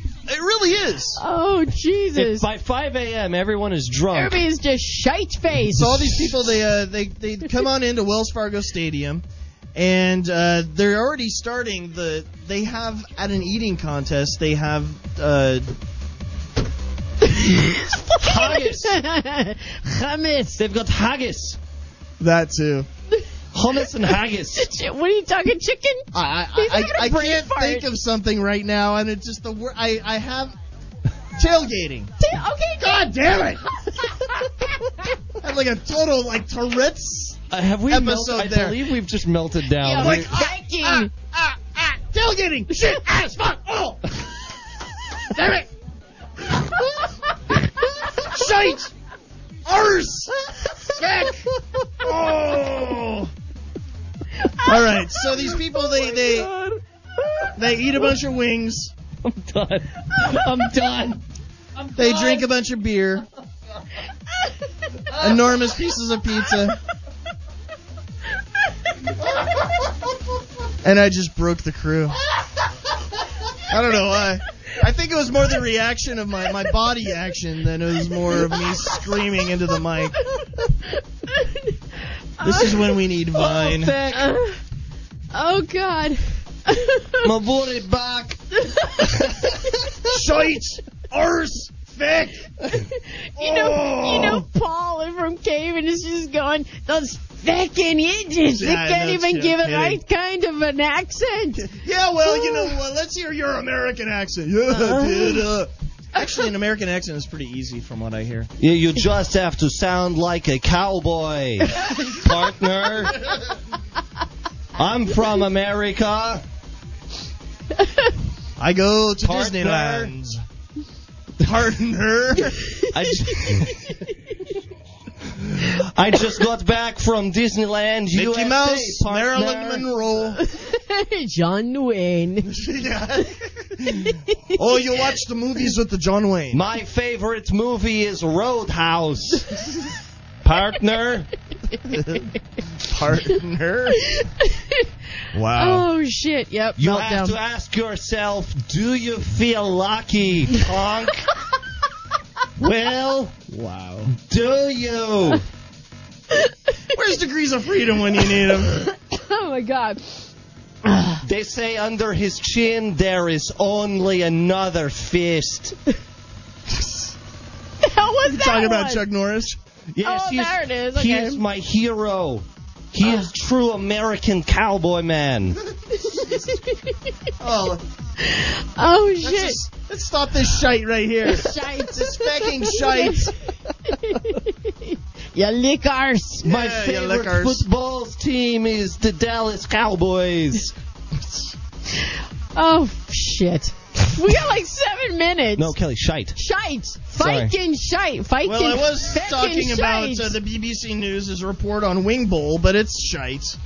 it really is. Oh If Jesus! by 5 a.m. everyone is drunk, Everybody's just shite faced. So all these people, they uh, they they come on into Wells Fargo Stadium, and uh, they're already starting the. They have at an eating contest. They have uh, haggis. Hummus. they've got haggis, that too. hummus and haggis. Chi- What are you talking, chicken? I He's I, having a I, I brain can't fart. think of something right now, and it's just the word I I have tailgating. Okay, God damn it! I had like a total like Tourette's. Uh, have we? Melt, Episode I there. believe we've just melted down. Yeah, We're- like hiking. ah ah tailgating shit ass fuck oh damn it. Shite! Arse! Check! Oh! All right, so these people they they they eat a bunch of wings, I'm done. I'm done. they drink a bunch of beer, Uh, enormous pieces of pizza, and I just broke the crew. I don't know why. I think it was more the reaction of my my body action than it was more of me screaming into the mic. This is when we need Vine. oh God. My body back. Shite! Arse! Fick! You know, you know, Oh. Paul from Caven is just going those fucking idiots. They Yeah, can't no even shit, give it kidding. right kind of an accent. Yeah, well, you know what? Let's hear your American accent. Yeah, dude. uh. Actually, an American accent is pretty easy from what I hear. Yeah, you just have to sound like a cowboy, partner. I'm from America. I go to Partner. Disneyland. Partner. I just, I just got back from Disneyland, Mickey USA, Mouse. partner. Marilyn Monroe. John Wayne. Yeah. oh, you watch the movies with the John Wayne. My favorite movie is Roadhouse. partner. partner. Wow. Oh shit! Yep. You have to meltdown. ask yourself, do you feel lucky, punk? well, Wow. do you? Where's degrees of freedom when you need them? oh my God. They say under his chin there is only another fist. How was that Talking one? about Chuck Norris. Yes, Oh, he is- there it is. He Okay. is my hero. He is true American cowboy man. Oh, oh let's, shit! just- let's stop this shite right here. Shite. This fucking shite. you lick arse. My Yeah, you favorite lickers. football team is the Dallas Cowboys. Oh shit! We got like seven minutes. no, Kelly, shite. Shite. Sorry. Fikin shite. Fikin. Well, I was feckin' talking about shite. uh, the BBC News' report on Wing Bowl, but it's shite.